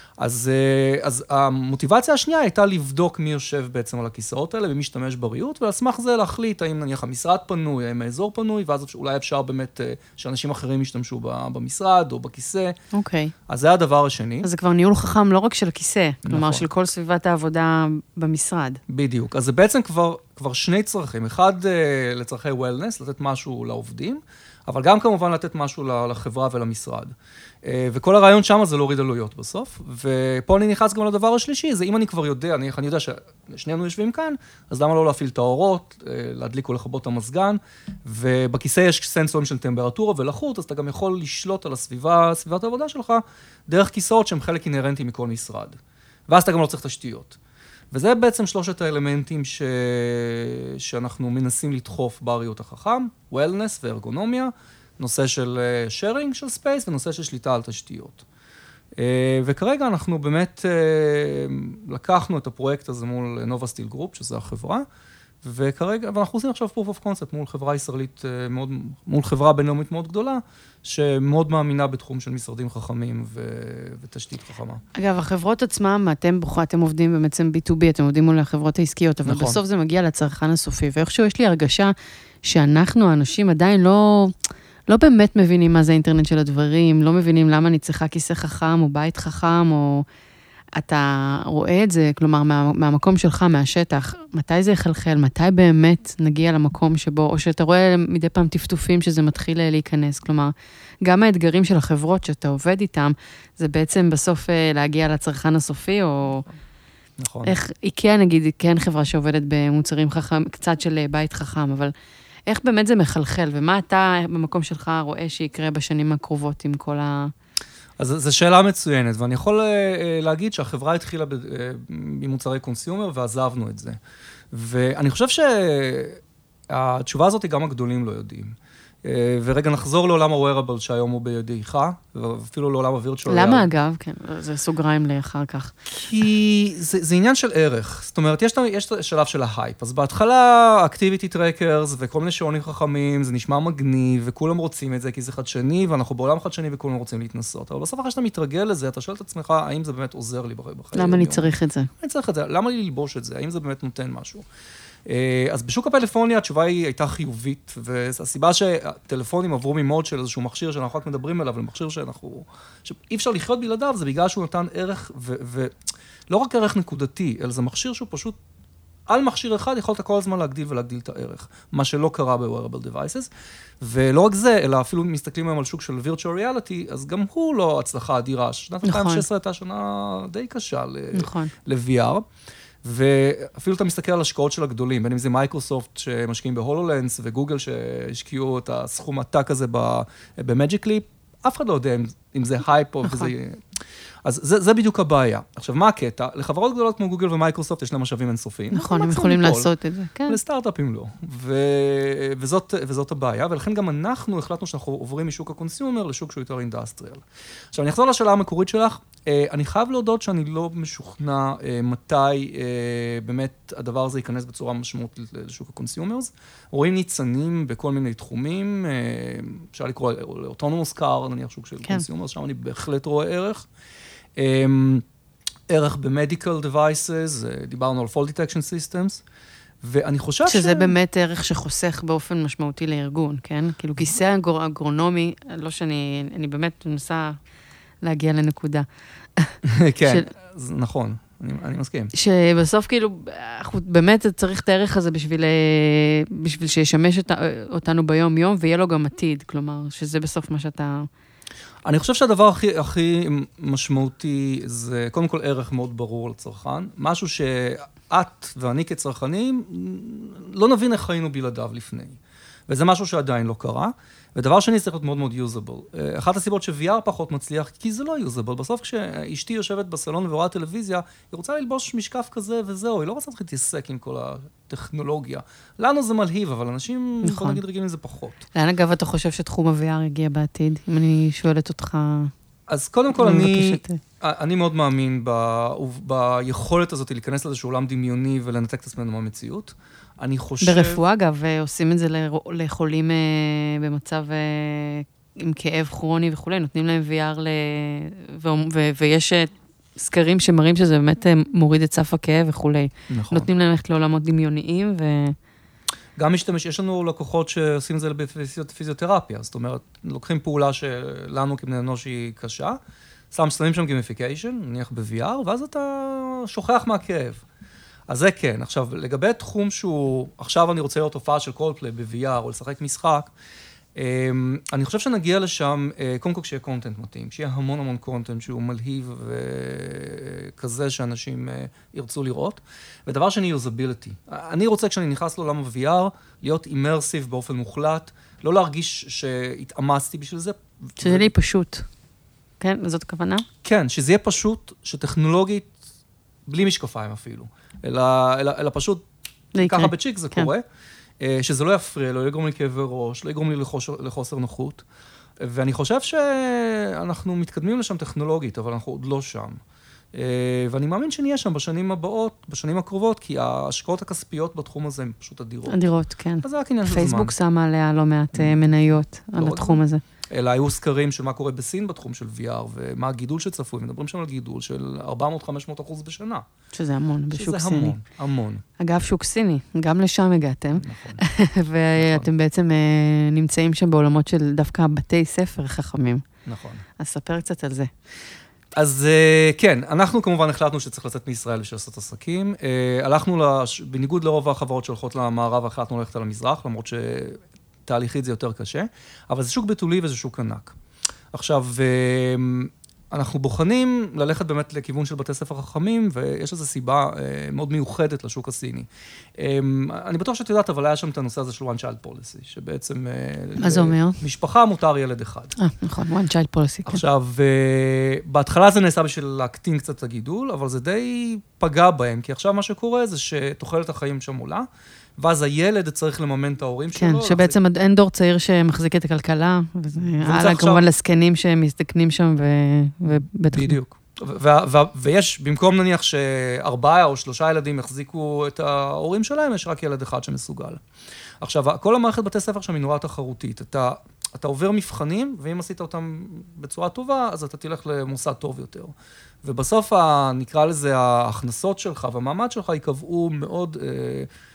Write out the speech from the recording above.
אז, אז המוטיבציה השנייה הייתה לבדוק מי יושב בעצם על הכיסאות האלה ומי משתמש בריהוט, ועל סמך זה להחליט האם נניח המשרד פנוי, האם האזור פנוי, ואז אולי אפשר באמת שאנשים אחרים ישתמשו במשרד או בכיסא. אוקיי. Okay. אז זה הדבר השני. אז זה כבר ניהול חכם לא רק של הכיסא, נכון. כלומר של כל סביבת העבודה במשרד. בדיוק. אז זה בעצם כבר, כבר שני צרכים. אחד, לצרכי וולנס, לתת משהו לעובדים. אבל גם כמובן לתת משהו לחברה ולמשרד. וכל הרעיון שם זה להוריד עלויות בסוף. ופה אני נכנס גם לדבר השלישי, זה אם אני כבר יודע, אני, אני יודע ששנינו יושבים כאן, אז למה לא להפעיל את האורות, להדליק או לכבות את המזגן, ובכיסא יש סנסורים של טמפרטורה ולחות, אז אתה גם יכול לשלוט על הסביבה, סביבת העבודה שלך, דרך כיסאות שהם חלק אינהרנטי מכל משרד. ואז אתה גם לא צריך תשתיות. וזה בעצם שלושת האלמנטים ש... שאנחנו מנסים לדחוף בריאות החכם, וולנס וארגונומיה, נושא של sharing של ספייס ונושא של שליטה על תשתיות. וכרגע אנחנו באמת לקחנו את הפרויקט הזה מול נובה סטיל גרופ, שזה החברה, וכרגע, ואנחנו עושים עכשיו proof of concept מול חברה ישראלית מאוד, מול חברה בינלאומית מאוד גדולה, שמאוד מאמינה בתחום של משרדים חכמים ו... ותשתית חכמה. אגב, החברות עצמם, אתם אתם עובדים בעצם B2B, אתם עובדים מול החברות העסקיות, אבל נכון. בסוף זה מגיע לצרכן הסופי, ואיכשהו יש לי הרגשה שאנחנו, האנשים, עדיין לא, לא באמת מבינים מה זה האינטרנט של הדברים, לא מבינים למה אני צריכה כיסא חכם, או בית חכם, או... אתה רואה את זה, כלומר, מה, מהמקום שלך, מהשטח, מתי זה יחלחל, מתי באמת נגיע למקום שבו, או שאתה רואה מדי פעם טפטופים שזה מתחיל להיכנס, כלומר, גם האתגרים של החברות שאתה עובד איתן, זה בעצם בסוף להגיע לצרכן הסופי, או... נכון. איך, איקאה נגיד, היא כן חברה שעובדת במוצרים חכם, קצת של אה, בית חכם, אבל איך באמת זה מחלחל, ומה אתה במקום שלך רואה שיקרה בשנים הקרובות עם כל ה... אז זו שאלה מצוינת, ואני יכול uh, להגיד שהחברה התחילה ב, uh, ממוצרי קונסיומר ועזבנו את זה. ואני חושב שהתשובה הזאת גם הגדולים לא יודעים. אה, ורגע נחזור לעולם ה-wearable שהיום הוא בידיך, ואפילו לעולם ה-virtual. למה אגב? כן, זה סוגריים לאחר כך. כי זה, זה עניין של ערך. זאת אומרת, יש, יש את השלב של ההייפ. אז בהתחלה, activity trackers וכל מיני שעונים חכמים, זה נשמע מגניב, וכולם רוצים את זה כי זה חדשני, ואנחנו בעולם חדשני וכולם רוצים להתנסות. אבל בסוף אחרי שאתה מתרגל לזה, אתה שואל את עצמך, האם זה באמת עוזר לי בחיים? למה אני צריך את זה? אני צריך את זה, למה לי ללבוש את זה? האם זה באמת נותן משהו? אה, אז בשוק הפלאפוניה התשובה היא הייתה חיובית, והסיבה שהטלפונים עברו ממוד של איזשהו מכשיר שאנחנו רק מדברים עליו, למכשיר שאנחנו... שאי אפשר לחיות בלעדיו, זה בגלל שהוא נתן ערך, ולא רק ערך נקודתי, אלא זה מכשיר שהוא פשוט... על מכשיר אחד יכולת כל הזמן להגדיל ולהגדיל את הערך, מה שלא קרה ב-wearable devices. ולא רק זה, אלא אפילו אם מסתכלים היום על שוק של virtual reality, אז גם הוא לא הצלחה אדירה. שנת נכון. 2016 הייתה שנה די קשה נכון. ל-VR. ואפילו אתה מסתכל על השקעות של הגדולים, בין אם זה מייקרוסופט שמשקיעים בהולולנס וגוגל שהשקיעו את הסכום עתק הזה במג'יקלי, אף אחד לא יודע אם, אם זה הייפ או נכון. וזה... אז זה, זה בדיוק הבעיה. עכשיו, מה הקטע? לחברות גדולות כמו גוגל ומייקרוסופט יש להם משאבים אינסופיים. נכון, הם יכולים ליפול. לעשות את זה, כן. לסטארט-אפים לא. ו... וזאת, וזאת הבעיה, ולכן גם אנחנו החלטנו שאנחנו עוברים משוק הקונסיומר לשוק שהוא יותר אינדסטריאל. עכשיו, אני אחזור לשאלה המקורית שלך. אה, אני חייב להודות שאני לא משוכנע אה, מתי אה, באמת הדבר הזה ייכנס בצורה משמעותית לשוק הקונסיומרס. רואים ניצנים בכל מיני תחומים, אפשר לקרוא לאוטונומוס קאר, נניח שוק של כן. קונסיומרס, שם אני בהחלט רואה ערך. ערך ב-medical devices, דיברנו על fall detection systems. ואני חושב שזה ש... שזה באמת ערך שחוסך באופן משמעותי לארגון, כן? כאילו כיסא אגרונומי, לא שאני, אני באמת מנסה להגיע לנקודה. כן, של... נכון, אני, אני מסכים. שבסוף כאילו, באמת צריך את הערך הזה בשביל, אה, בשביל שישמש אות, אותנו ביום-יום, ויהיה לו גם עתיד, כלומר, שזה בסוף מה שאתה... אני חושב שהדבר הכי, הכי משמעותי זה קודם כל ערך מאוד ברור לצרכן, משהו שאת ואני כצרכנים לא נבין איך חיינו בלעדיו לפני. וזה משהו שעדיין לא קרה. ודבר שני, צריך להיות מאוד מאוד יוזבל. אה, אחת הסיבות ש-VR פחות מצליח, כי זה לא יוזבל. בסוף כשאשתי יושבת בסלון ורואה טלוויזיה, היא רוצה ללבוש משקף כזה וזהו, היא לא רוצה להתעסק עם כל הטכנולוגיה. לנו זה מלהיב, אבל אנשים, נכון. בוא נגיד, רגילים לזה פחות. לאן אגב אתה חושב שתחום ה-VR יגיע בעתיד? אם אני שואלת אותך... אז קודם כל, אני, אני מאוד מאמין ב, ביכולת הזאת להיכנס לאיזשהו עולם דמיוני ולנתק את עצמנו מהמציאות. אני חושב... ברפואה, אגב, עושים את זה לחולים אה, במצב אה, עם כאב כרוני וכולי, נותנים להם VR, ל... ו... ו... ויש אה, סקרים שמראים שזה באמת מוריד את סף הכאב וכולי. נכון. נותנים להם ללכת לעולמות דמיוניים, ו... גם משתמש, יש לנו לקוחות שעושים את זה בפיזיותרפיה, זאת אומרת, לוקחים פעולה שלנו כבני אנוש היא קשה, שם שמים שם גימיפיקיישן, נניח ב-VR, ואז אתה שוכח מהכאב. אז זה כן. עכשיו, לגבי תחום שהוא, עכשיו אני רוצה לראות הופעה של קולפליי ב-VR או לשחק משחק, אמ, אני חושב שנגיע לשם, אה, קודם כל כשיהיה קונטנט מתאים, שיהיה המון המון קונטנט שהוא מלהיב וכזה שאנשים אה, ירצו לראות. ודבר שני, יוזביליטי. אני רוצה כשאני נכנס לעולם ה-VR, להיות אימרסיב באופן מוחלט, לא להרגיש שהתאמצתי בשביל זה. שזה ו... לי פשוט. כן? זאת הכוונה? כן, שזה יהיה פשוט, שטכנולוגית, בלי משקפיים אפילו. אלא, אלא, אלא פשוט, ככה בצ'יק זה כן. קורה, אה, שזה לא יפריע לא יגרום לי כאבי ראש, לא יגרום לי לחושר, לחוסר נוחות. ואני חושב שאנחנו מתקדמים לשם טכנולוגית, אבל אנחנו עוד לא שם. אה, ואני מאמין שנהיה שם בשנים הבאות, בשנים הקרובות, כי ההשקעות הכספיות בתחום הזה הן פשוט אדירות. אדירות, כן. אז זה רק עניין של זמן. פייסבוק שמה עליה לא מעט אה, מניות לא על התחום הזה. אלא היו סקרים של מה קורה בסין בתחום של VR, ומה הגידול שצפוי. מדברים שם על גידול של 400-500 אחוז בשנה. שזה המון בשוק שזה סיני. שזה המון, המון. אגב, שוק סיני, גם לשם הגעתם. נכון. ואתם נכון. בעצם אה, נמצאים שם בעולמות של דווקא בתי ספר חכמים. נכון. אז ספר קצת על זה. אז אה, כן, אנחנו כמובן החלטנו שצריך לצאת מישראל בשביל לעשות עסקים. אה, הלכנו, לש... בניגוד לרוב החברות שהולכות למערב, החלטנו ללכת על המזרח, למרות ש... תהליכית זה יותר קשה, אבל זה שוק בתולי וזה שוק ענק. עכשיו, אמ, אנחנו בוחנים ללכת באמת לכיוון של בתי ספר חכמים, ויש לזה סיבה אה, מאוד מיוחדת לשוק הסיני. אה, אני בטוח שאת יודעת, אבל היה שם את הנושא הזה של one child policy, שבעצם... אה, מה זה אומר? משפחה מותר ילד אחד. אה, נכון, one child policy, כן. עכשיו, אה, בהתחלה זה נעשה בשביל להקטין קצת את הגידול, אבל זה די פגע בהם, כי עכשיו מה שקורה זה שתוחלת החיים שם עולה. ואז הילד צריך לממן את ההורים כן, שלו. שבעצם להחזיק... אין דור צעיר שמחזיק את הכלכלה, וזה הלאה עכשיו... כמובן לזקנים שמזדקנים שם, ו... ובטח... בדיוק. ו- ו- ויש, במקום נניח שארבעה או שלושה ילדים יחזיקו את ההורים שלהם, יש רק ילד אחד שמסוגל. עכשיו, כל המערכת בתי ספר שם היא נורא תחרותית. אתה, אתה עובר מבחנים, ואם עשית אותם בצורה טובה, אז אתה תלך למוסד טוב יותר. ובסוף, ה, נקרא לזה, ההכנסות שלך והמעמד שלך ייקבעו מאוד... אה,